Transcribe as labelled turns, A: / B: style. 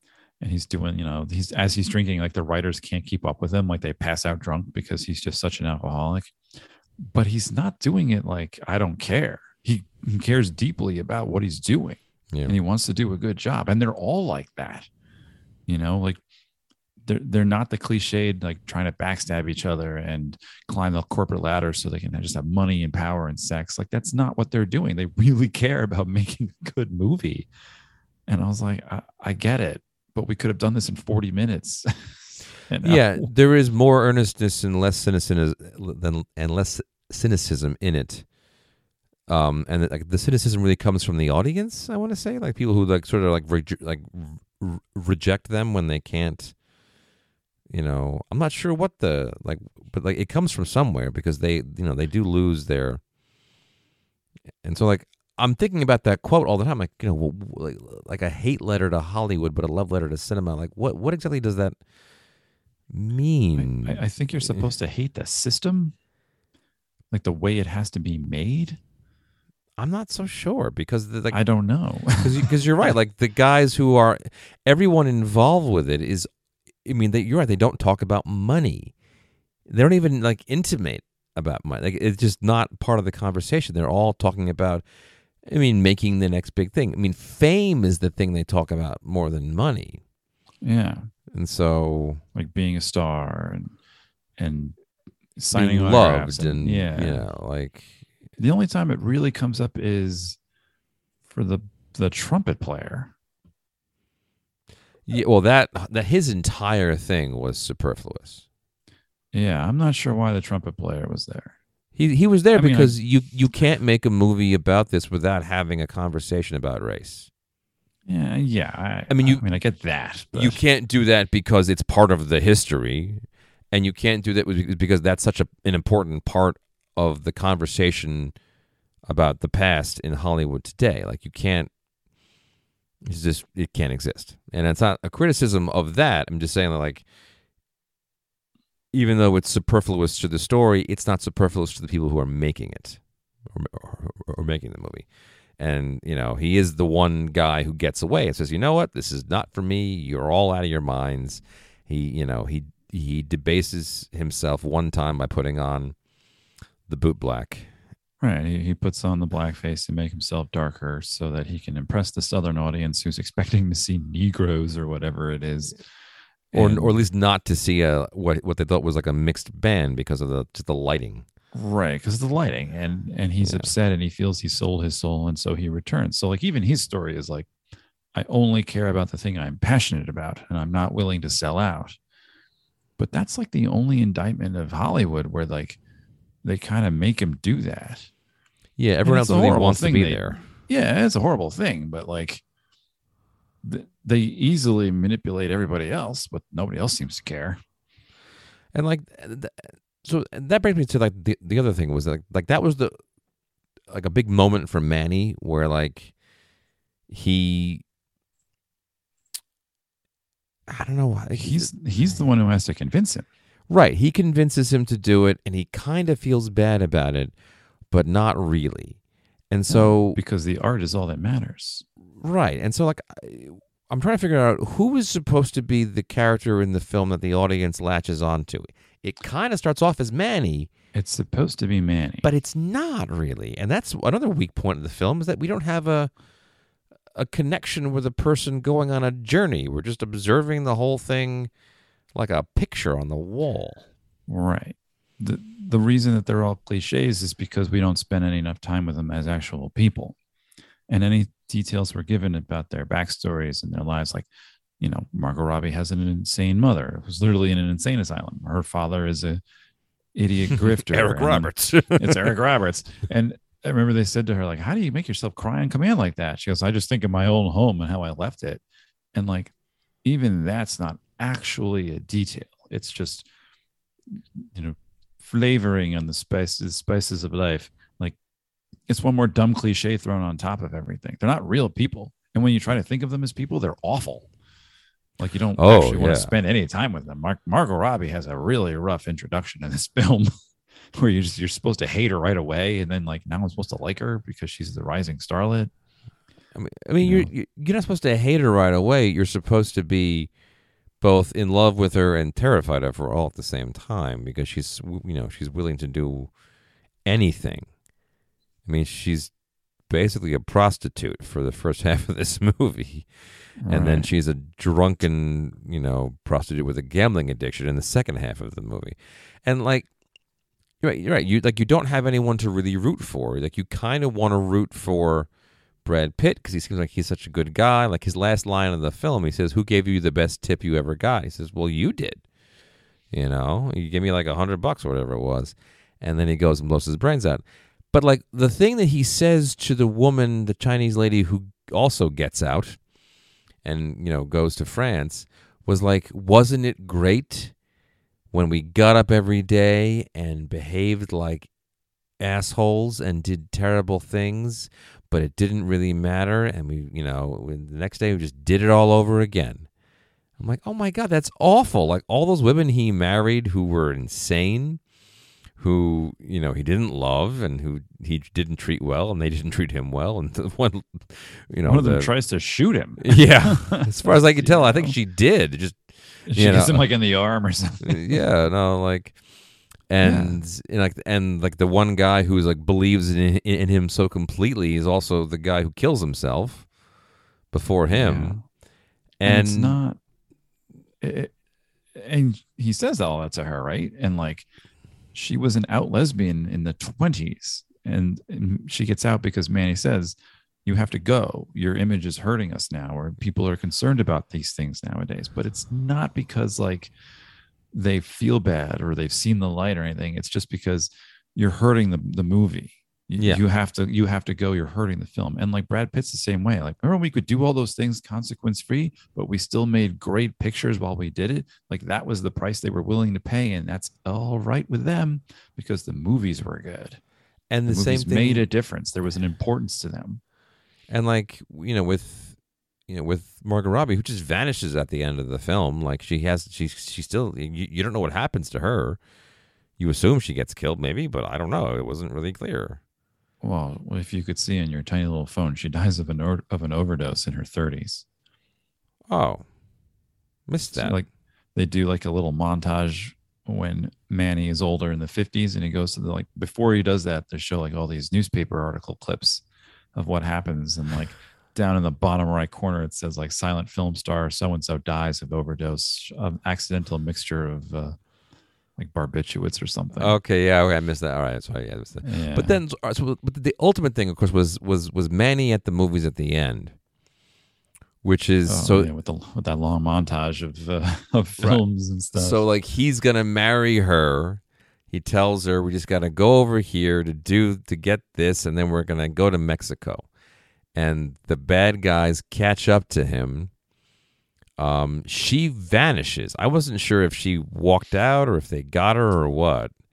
A: And he's doing you know he's as he's mm-hmm. drinking like the writers can't keep up with him. Like they pass out drunk because he's just such an alcoholic. But he's not doing it like i don't care. He, he cares deeply about what he's doing.
B: Yeah.
A: and he wants to do a good job. And they're all like that. You know like they're they're not the cliched like trying to backstab each other and climb the corporate ladder so they can just have money and power and sex. Like that's not what they're doing. They really care about making a good movie and i was like i, I get it but we could have done this in 40 minutes
B: Yeah, there is more earnestness and less cynicism than and less cynicism in it. Um, and like the cynicism really comes from the audience. I want to say, like people who like sort of like reje- like r- reject them when they can't. You know, I'm not sure what the like, but like it comes from somewhere because they, you know, they do lose their. And so, like, I'm thinking about that quote all the time. Like, you know, like, like a hate letter to Hollywood, but a love letter to cinema. Like, what, what exactly does that mean?
A: I, I think you're supposed to hate the system like the way it has to be made
B: I'm not so sure because the, like
A: i don't know
B: because you, are right. Like the guys who are everyone involved with it is. I mean, they, you're right. They don't talk about money. They don't even like intimate about money. Like it's just not part of the conversation. They're all talking about. I mean, making the next big thing. I mean, fame is the thing they talk about more than money.
A: yeah
B: And so
A: like being a star and and signing
B: being loved and,
A: yeah
B: you know, like
A: the only time it really comes up is for the the trumpet player
B: yeah. Well, that that his entire thing was superfluous.
A: yeah i'm not sure why the trumpet player was there
B: He he was there
A: I mean,
B: because you you can't make a movie about this without having a conversation about race.
A: Yeah, yeah. I,
B: I mean, you-
A: I mean, I get that. But
B: you can't do that because it's part of the history, and you can't do that because that's such a, an important part of the conversation about the past in Hollywood today. Like you can't. It's just it can't exist, and it's not a criticism of that. I'm just saying that like. Even though it's superfluous to the story, it's not superfluous to the people who are making it, or, or, or making the movie. And you know, he is the one guy who gets away and says, "You know what? This is not for me. You're all out of your minds." He, you know, he he debases himself one time by putting on the boot black.
A: Right. He, he puts on the blackface to make himself darker so that he can impress the Southern audience who's expecting to see Negroes or whatever it is.
B: Or,
A: And-
B: or at least not to see a what what they thought was like a mixed band because of the just the lighting.
A: right because of the lighting and and he's
B: Yeah.
A: upset and he feels he sold his soul and so he returns so like even his story is like i only care about the thing i'm passionate about and i'm not willing to sell out but that's like the only indictment of hollywood where like they kind of make him do that
B: Yeah, everyone else wants to be
A: they-
B: there.
A: yeah it's a horrible thing but like th- they easily manipulate everybody else but nobody else seems to care
B: And like, so that brings me to like the the other thing was like like that was the like a big moment for Manny where like he. I don't know. why-
A: he's he's the one who has to convince him
B: Right. He convinces him to do it and he kind of feels bad about it, but not really. And so,
A: because the art is all that matters
B: right. And so, like, I'm trying to figure out who is supposed to be the character in the film that the audience latches onto. It kind of starts off as Manny,
A: it's supposed to be manny
B: but it's not really. And that's another weak point of the film is that we don't have a a connection with a person going on a journey. We're just observing the whole thing like a picture on the wall.
A: Right. The the reason that they're all cliches is because we don't spend any enough time with them as actual people. And any details we're given about their backstories and their lives, like, you know, Margot Robbie has an insane mother who's literally in an insane asylum. Her father is a idiot grifter.
B: Eric Roberts.
A: It's Eric Roberts. And I remember they said to her, like, how do you make yourself cry on command like that? She goes, I just think of my own home and how I left it. And like, even that's not actually a detail. It's just, you know, flavoring on the spices, spices of life. It's one more dumb cliche thrown on top of everything. They're not real people. And when you try to think of them as people, they're awful. Like you don't
B: Oh,
A: actually want to spend any time with them. Mar- Margot Robbie has a really rough introduction in this film where you just you're supposed to hate her right away, and then like now I'm supposed to like her because she's the rising starlet.
B: I mean, I mean,
A: You
B: you're
A: know.
B: you're you're not supposed to hate her right away. You're supposed to be both in love with her and terrified of her all at the same time because she's you know she's willing to do anything. I mean, she's basically a prostitute for the first half of this movie, and then she's a drunken you know prostitute with a gambling addiction in the second half of the movie, and like. You're right. You're right. You like you don't have anyone to really root for. Like you kind of want to root for Brad Pitt because he seems like he's such a good guy. Like his last line of the film, he says, "Who gave you the best tip you ever got?" He says, "Well, you did. You know, you gave me like a hundred bucks or whatever it was." And then he goes and blows his brains out. But like the thing that he says to the woman, the Chinese lady who also gets out and you know goes to France, was like, "Wasn't it great when we got up every day and behaved like assholes and did terrible things?" but it didn't really matter. And we, you know, the next day we just did it all over again. I'm like, oh my God, that's awful. Like all those women he married who were insane, who, you know, he didn't love and who he didn't treat well and they didn't treat him well. And the one, you know,
A: One of them
B: the-
A: tries to shoot him.
B: yeah, as far as I can tell, I think she did. Just,
A: She
B: you
A: gets
B: know.
A: him like in the arm or something.
B: yeah, no, like, and, and like and like the one guy who's like believes in, in in him so completely is also the guy who kills himself before him,
A: and,
B: and,
A: it's not it, and he says all that to her right and like she was an out lesbian in the 20s and, she gets out because manny says you have to go. Your image is hurting us now or people are concerned about these things nowadays. But it's not because like they feel bad or they've seen the light or anything. It's just because you're hurting the, the movie
B: Yeah.
A: You have to you have to go, you're hurting the film. And like Brad Pitt's the same way. Like, remember we could do all those things consequence free, but we still made great pictures while we did it. Like that was the price they were willing to pay, and that's all right with them because the movies were good.
B: and
A: The,
B: the, same thing
A: made a difference. There was an importance to them.
B: and like you know with you know with Margot Robbie who just vanishes at the end of the film like she has she she still you, you don't know what happens to her you assume she gets killed maybe but I don't know it wasn't really clear
A: Well, if you could see in your tiny little phone, she dies of an or- of an overdose in her 30s.
B: oh missed
A: So,
B: that
A: like they do like a little montage when Manny is older in the 50s and he goes to the like before he does that they show like all these newspaper article clips of what happens and like down in the bottom right corner it says like silent film star so and so dies of overdose of accidental mixture of uh like barbiturates or something.
B: okay yeah okay, I missed that all right sorry yeah, I missed that.
A: Yeah.
B: but then uh, so, but the ultimate thing of course was was was Manny at the movies at the end which is
A: Oh,
B: so
A: yeah, with the with that long montage of uh, of
B: Right.
A: films and stuff.
B: So like he's gonna marry her. He tells her we just gotta go over here to do to get this, and then we're gonna go to Mexico. And the bad guys catch up to him. Um, she vanishes. I wasn't sure if she walked out or if they got her or what.